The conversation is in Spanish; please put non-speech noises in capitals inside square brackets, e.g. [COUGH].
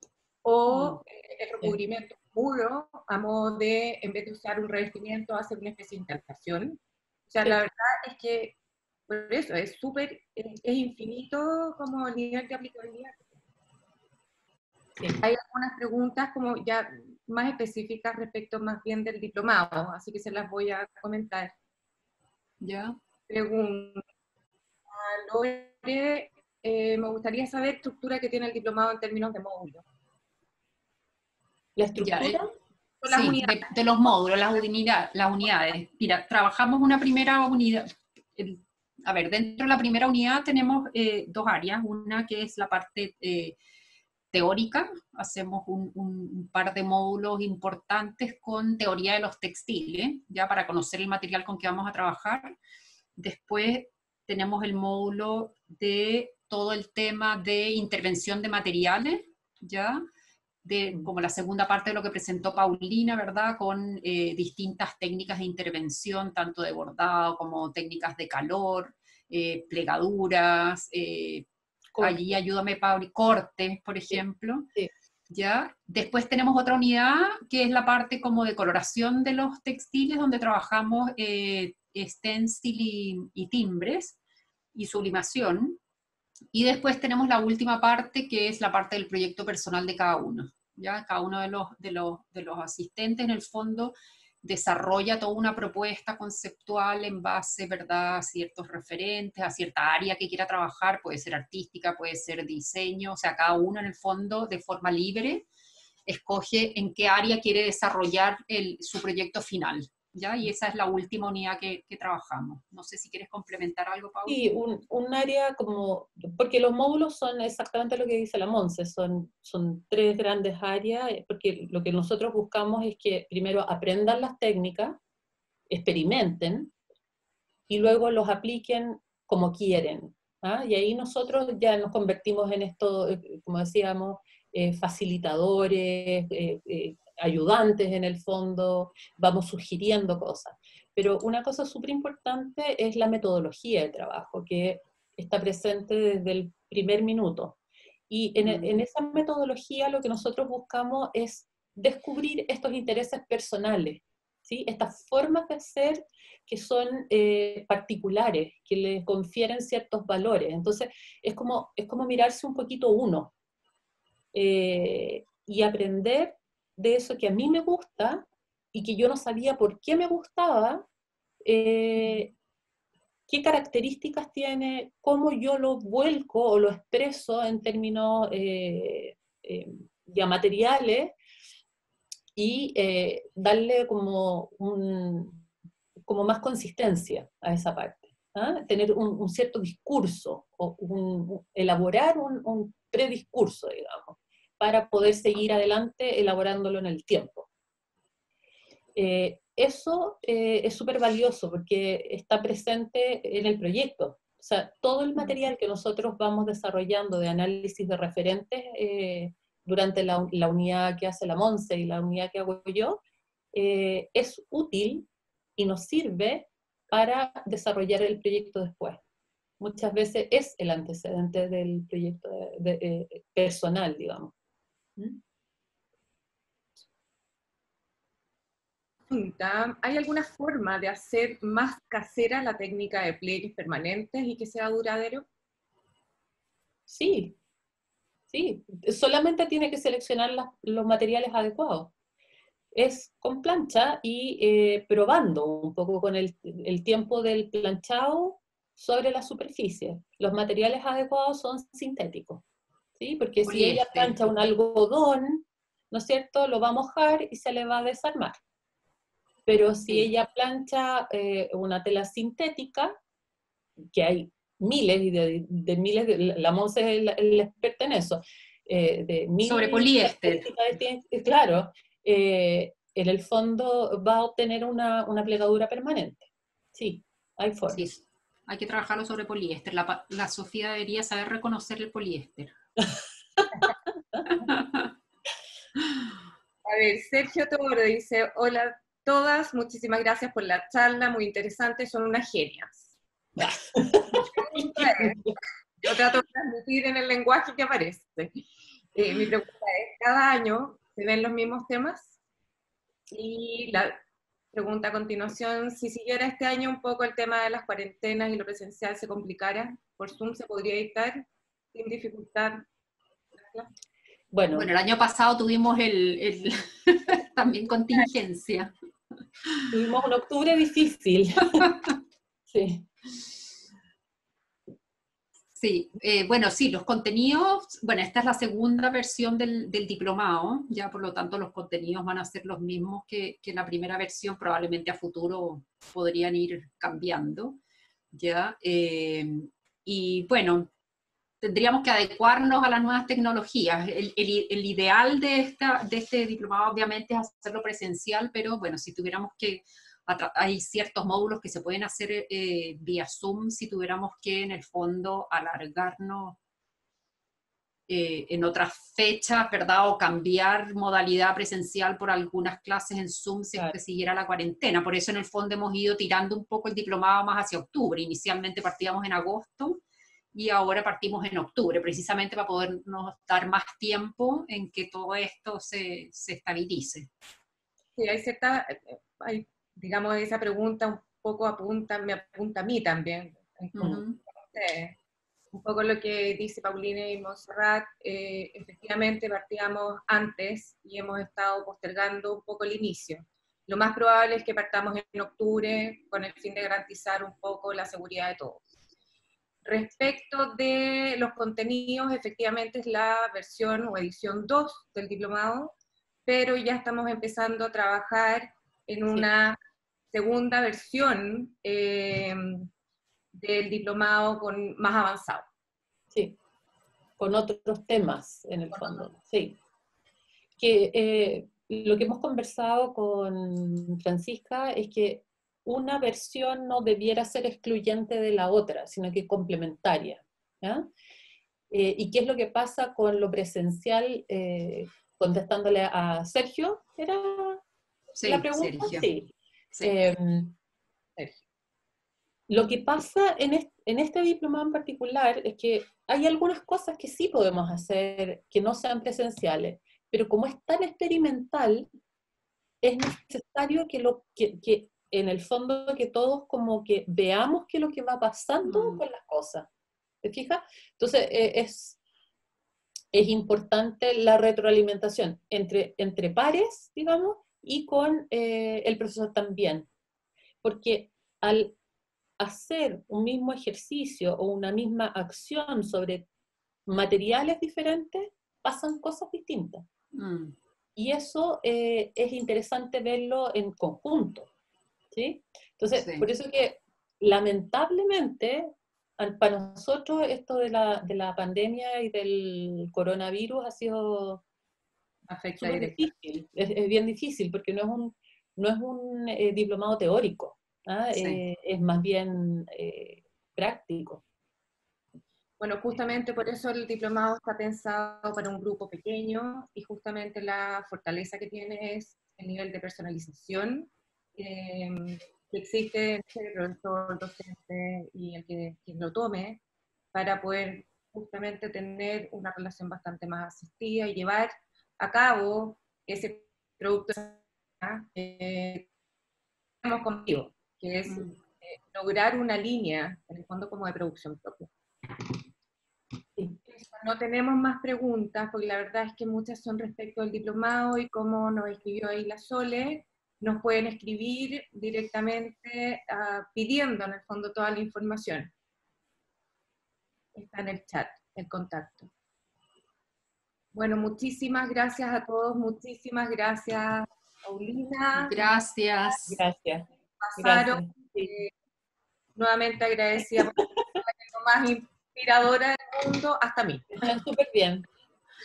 o mm. el recubrimiento muro a modo de, en vez de usar un revestimiento, hacer una especie de instalación. O sea, la verdad es que por eso es súper, es, infinito como el nivel de aplicabilidad. Hay algunas preguntas como ya más específicas respecto más bien del diplomado, así que se las voy a comentar. Ya. Pregunta. Lore eh, me gustaría saber estructura que tiene el diplomado en términos de módulos. ¿La estructura? Eh, sí, de, los módulos, las, las unidades. Mira, trabajamos una primera unidad. a ver, dentro de la primera unidad tenemos eh, dos áreas. Una que es la parte teórica. Hacemos un, un, par de módulos importantes con teoría de los textiles, ya para conocer el material con que vamos a trabajar. Después tenemos el módulo de todo el tema de intervención de materiales, ¿ya? De, como la segunda parte de lo que presentó Paulina, ¿verdad? Con eh, distintas técnicas de intervención, tanto de bordado como técnicas de calor, eh, plegaduras, eh, allí ayúdame Pauli, cortes, por ejemplo. ¿ya? Después tenemos otra unidad que es la parte como de coloración de los textiles, donde trabajamos eh, stencil y, timbres y sublimación. Y después tenemos la última parte, que es la parte del proyecto personal de cada uno. ¿ya? Cada uno de los, de los, de los asistentes, en el fondo, desarrolla toda una propuesta conceptual en base, ¿verdad?, a ciertos referentes, a cierta área que quiera trabajar, puede ser artística, puede ser diseño, o sea, cada uno en el fondo, de forma libre, escoge en qué área quiere desarrollar su proyecto final. ¿Ya? Y esa es la última unidad que, trabajamos. No sé si quieres complementar algo, Paula. Sí, un, un, área como, porque los módulos son exactamente lo que dice la Monse, son, son tres grandes áreas, eh, porque lo que nosotros buscamos es que primero aprendan las técnicas, experimenten, y luego los apliquen como quieren. ¿ah? Y ahí nosotros ya nos convertimos en esto, eh, como decíamos, eh, facilitadores, ayudantes en el fondo, vamos sugiriendo cosas. Pero una cosa súper importante es la metodología de trabajo, que está presente desde el primer minuto. Y en, en, esa metodología lo que nosotros buscamos es descubrir estos intereses personales, ¿sí? estas formas de hacer que son eh, particulares, que le confieren ciertos valores. Entonces, es como, es como mirarse un poquito uno eh, y aprender de eso que a mí me gusta y que yo no sabía por qué me gustaba, eh, qué características tiene, cómo yo lo vuelco o lo expreso en términos eh, eh, ya materiales y darle como, un, como más consistencia a esa parte. ¿ah? Tener un, cierto discurso elaborar un prediscurso, digamos para poder seguir adelante elaborándolo en el tiempo. Eh, eso eh, es súper valioso porque está presente en el proyecto. O sea, todo el material que nosotros vamos desarrollando de análisis de referentes eh, durante la, la, unidad que hace la MONSE y la unidad que hago yo, es útil y nos sirve para desarrollar el proyecto después. Muchas veces es el antecedente del proyecto personal, digamos. ¿Hay alguna forma de hacer más casera la técnica de pliegues permanentes y que sea duradero? Sí, sí. Solamente tiene que seleccionar los materiales adecuados. Es con plancha y eh, probando un poco con el, el tiempo del planchado sobre la superficie. Los materiales adecuados son sintéticos. Porque si ella plancha un algodón, ¿no es cierto?, lo va a mojar y se le va a desarmar. Pero si ella plancha eh, una tela sintética, que hay miles y de, miles, de, la Monse es el, experta en eso, eh, de sobre poliéster. Claro, eh, en el fondo va a obtener una, plegadura permanente. Sí, hay formas. hay que trabajarlo sobre poliéster. La, la Sofía debería saber reconocer el poliéster. A ver, Sergio Toro dice, hola todas, muchísimas gracias por la charla, muy interesante, son unas genias. [LAUGHS] Yo trato de transmitir en el lenguaje que aparece. Eh, mi pregunta es, ¿cada año se ven los mismos temas? Y la pregunta a continuación, si siguiera este año un poco el tema de las cuarentenas y lo presencial se complicara, por Zoom se podría editar sin dificultad bueno, bueno, el año pasado tuvimos el, [LAUGHS] también contingencia. Tuvimos un octubre difícil. [LAUGHS] sí. Sí, eh, bueno, sí, los contenidos, bueno, esta es la segunda versión del, diplomado, ya por lo tanto los contenidos van a ser los mismos que, que la primera versión, probablemente a futuro podrían ir cambiando, ya. Eh, y bueno, tendríamos que adecuarnos a las nuevas tecnologías. El, ideal de, esta, de este diplomado obviamente es hacerlo presencial, pero bueno, si tuviéramos que, hay ciertos módulos que se pueden hacer eh, vía Zoom si tuviéramos que en el fondo alargarnos eh, en otras fechas, ¿verdad? O cambiar modalidad presencial por algunas clases en Zoom si es que siguiera la cuarentena. Por eso en el fondo hemos ido tirando un poco el diplomado más hacia octubre. Inicialmente partíamos en agosto y ahora partimos en octubre, precisamente para podernos dar más tiempo en que todo esto se, se estabilice. Sí, hay cierta, hay, digamos, esa pregunta un poco apunta, me apunta a mí también. Un poco lo que dice Paulina y Monserrat, eh, efectivamente partíamos antes y hemos estado postergando un poco el inicio. Lo más probable es que partamos en octubre con el fin de garantizar un poco la seguridad de todos. Respecto de los contenidos, efectivamente es la versión o edición 2 del diplomado, pero ya estamos empezando a trabajar en una segunda versión eh, del diplomado con, más avanzado. Sí, con otros temas en el fondo, sí. Que eh, lo que hemos conversado con Francisca es que una versión no debiera ser excluyente de la otra, sino que complementaria. Eh, ¿Y qué es lo que pasa con lo presencial? Eh, contestándole a Sergio, ¿era la pregunta? Sí. Em, lo que pasa en este, en este diplomado en particular es que hay algunas cosas que sí podemos hacer que no sean presenciales, pero como es tan experimental, es necesario que, lo, que, que en el fondo que todos como que veamos qué es lo que va pasando mm. con las cosas. ¿Te fijas? Entonces eh, es, es importante la retroalimentación entre, entre pares, digamos, y con eh, el profesor también. Porque al hacer un mismo ejercicio o una misma acción sobre materiales diferentes, pasan cosas distintas. Mm. Y eso eh, es interesante verlo en conjunto. ¿Sí? Entonces, por eso que lamentablemente, para nosotros esto de la, de la pandemia y del coronavirus ha sido difícil, es, bien difícil porque no es un, no es un eh, diplomado teórico, ¿ah? eh, es más bien eh, práctico. Bueno, justamente por eso el diplomado está pensado para un grupo pequeño y justamente la fortaleza que tiene es el nivel de personalización que existe entre el profesor, docente y el que quien lo tome para poder justamente tener una relación bastante más asistida y llevar a cabo ese producto que tenemos conmigo, que es mm. eh, lograr una línea, en el fondo, como de producción propia. No tenemos más preguntas, porque la verdad es que muchas son respecto al diplomado y cómo nos escribió ahí la Sole. Nos pueden escribir directamente uh, pidiendo en el fondo toda la información. Está en el chat, el contacto. Bueno, muchísimas gracias a todos, muchísimas gracias, Paulina. Gracias. Gracias. Pasaron. Eh, nuevamente agradecida por la más inspiradora del mundo, hasta mí. Súper bien.